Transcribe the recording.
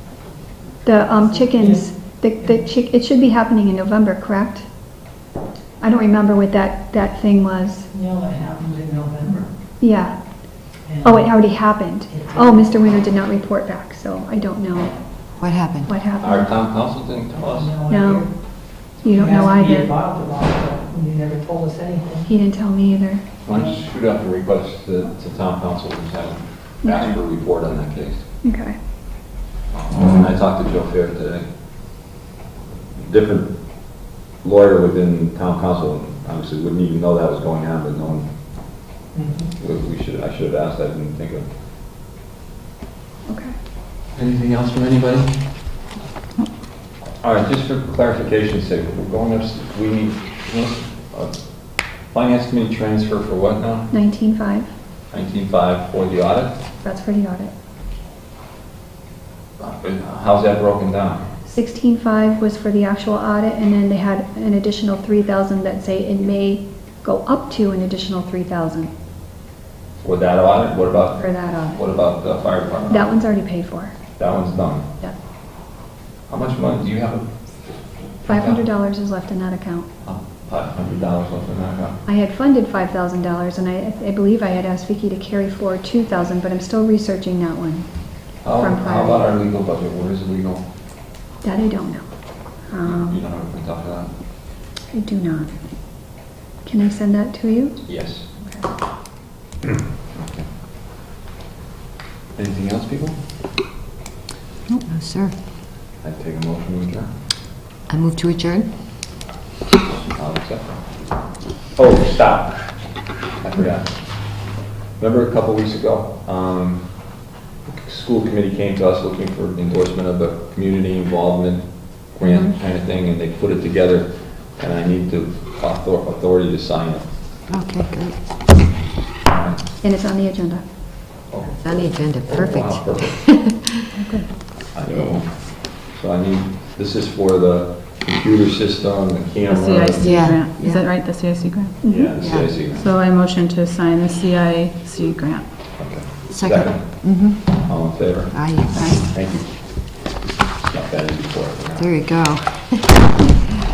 The um, chickens, the, the chick, it should be happening in November, correct? I don't remember what that, that thing was. No, it happened in November. Yeah. and- Oh, it already happened. Oh, Mr. Winter did not report back, so I don't know What happened? what Our happened. town council didn't tell us. No, idea. you don't know He asked to be either. involved at all, but he never told us anything. He didn't tell me either. Why don't you shoot out the request to, to town council and have them ask for a report on that case? Okay. And I talked to Joe Fair today. Different lawyer within town council, obviously wouldn't even know that was going on, but no one, Mhm. we- we should, I should have asked, I didn't think of. Okay. Anything else from anybody? All right, just for clarification's sake, we're going up, we need, uh, finance committee transfer for what now? Nineteen-five, Nineteen-five oh for the audit? that's for the audit. How's that broken down? Sixteen-five was for the actual audit, and then they had an additional three thousand that say it may go up to an additional three thousand For that audit, what about, for that audit. what about the fire department? That one's already paid for. That one's done. Yeah. How much money do you have? Five hundred dollars is left in that account. Five hundred dollars left in that account. I had funded five thousand dollars, and I, I believe I had asked Vicky to carry forward two thousand, but I'm still researching that one. How, From how prior. about our legal budget? Where is legal? That I don't know. You Um, don't have to talk to that? I do not. Can I send that to you? Yes. Okay. Anything else, people? No, Oh, sir. I take a motion to adjourn. I move to adjourn? I'll accept Oh, stop. I forgot. Remember a couple weeks ago, um, the school committee came to us looking for endorsement of a community involvement grant kind of thing, and they put it together, and I need the author- authority to sign it. Okay, great. And it's on the agenda. Oh, It's on the agenda, wow, perfect. I know. So I need, this is for the computer system, the The camera. CIC Yeah, grant, is that yeah. right, the CIC grant? Yeah, the CIC. So I motion to sign the CIC grant. Okay. Second. Mm-hmm. All in favor? Aye, aye. Thank you. Not bad as before. There you go.